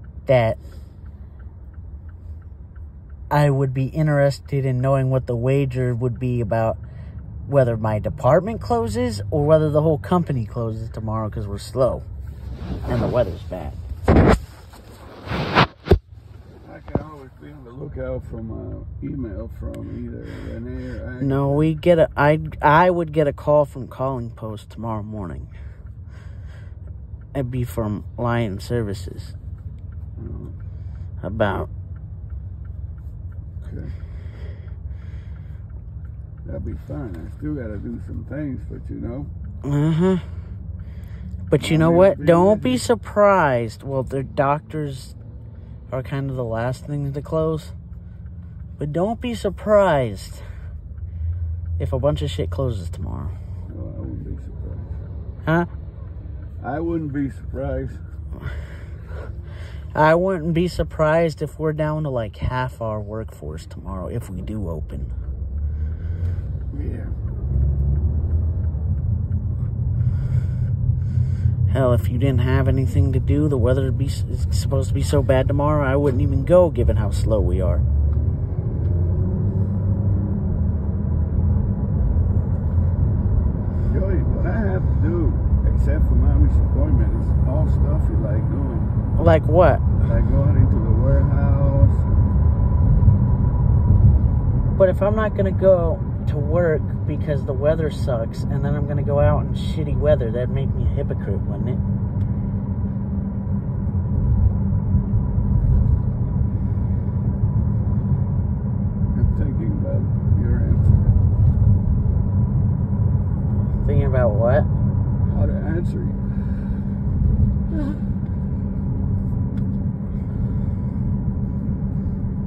that I would be interested in knowing what the wager would be about whether my department closes or whether the whole company closes tomorrow because we're slow and the weather's bad. I can always be on the lookout from an email from either Renee or Agnes. No, we get a I I would get a call from Calling Post tomorrow morning. It'd be from Lion Services Oh, about okay. That'd be fine. I still got to do some things, but you know. Uh huh. But you know what? Don't be surprised. Well, the doctors are kind of the last things to close. But don't be surprised if a bunch of shit closes tomorrow. No, I wouldn't be surprised. Huh? I wouldn't be surprised. I wouldn't be surprised if we're down to like half our workforce tomorrow if we do open. Yeah. Hell, if you didn't have anything to do, the weather be is supposed to be so bad tomorrow, I wouldn't even go given how slow we are. Joey, what I have to do, except for mommy's appointment, is all stuff you like doing. Like what? Like going into the warehouse. But if I'm not gonna go to work because the weather sucks, and then I'm gonna go out in shitty weather, that'd make me a hypocrite, wouldn't it? I'm thinking about your answer. Thinking about what? How to answer you.